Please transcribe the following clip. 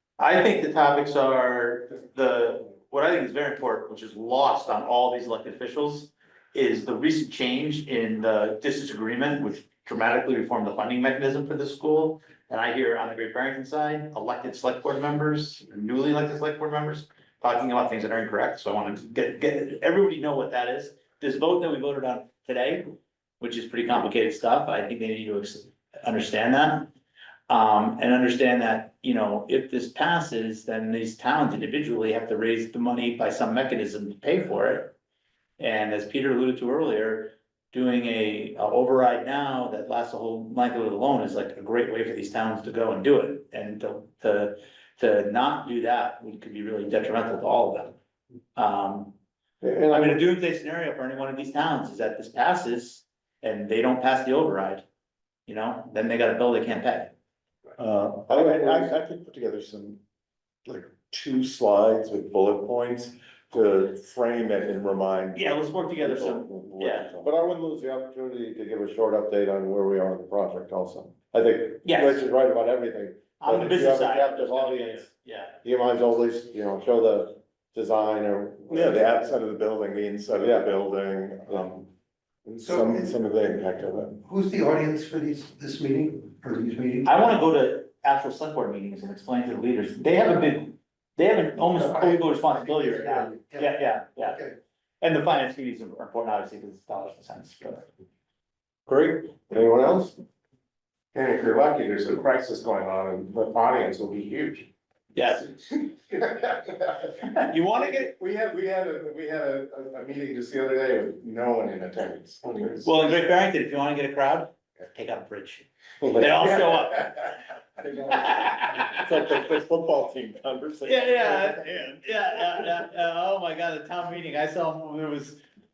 I think the topics are the, what I think is very important, which is lost on all these elected officials, is the recent change in the distance agreement, which dramatically reformed the funding mechanism for the school. And I hear on the Great Barrington side, elected select board members, newly elected select board members, talking about things that are incorrect. So I want to get, get, everybody know what that is. This vote that we voted on today, which is pretty complicated stuff, I think they need to ex- understand that. Um, and understand that, you know, if this passes, then these towns individually have to raise the money by some mechanism to pay for it. And as Peter alluded to earlier, doing a, a override now that lasts a whole likelihood alone is like a great way for these towns to go and do it. And to, to, to not do that would, could be really detrimental to all of them. Um, and I I mean, a doomsday scenario for any one of these towns is that this passes and they don't pass the override. You know, then they got a bill they can't pay. Uh, I, I, I could put together some, like, two slides with bullet points to frame it and remind. Yeah, let's work together some, people what yeah. but I wouldn't lose the opportunity to give a short update on where we are in the project also. I think Rich yes, is right about everything. on the But if you business have a side. captive there's gonna be a- audience. Yeah, You might as well at least, you know, show the design or. Yeah, the outside of the building, the inside of Yeah. the building, um, and So- some, some of the impact of it. Who's the audience for these, this meeting, or these meetings? I wanna go to actual select board meetings and explain to the leaders, they have a big, they have an almost overall responsibility right now. Yeah, yeah, yeah, Okay. and the finance committees are important, obviously, because it's dollars and cents, but. Great. Anyone else? And if you're lucky, there's a crisis going on and the audience will be huge. Yes, you wanna get, We had, we had, a we had a, a- a meeting just the other day with no one in attendance. well, in Great Barrington, if you wanna get a crowd, take out a bridge, they all show up. Yeah, It's like the, the football team conversation. Yeah, yeah, yeah, yeah, oh my god, the town meeting, I saw, there was,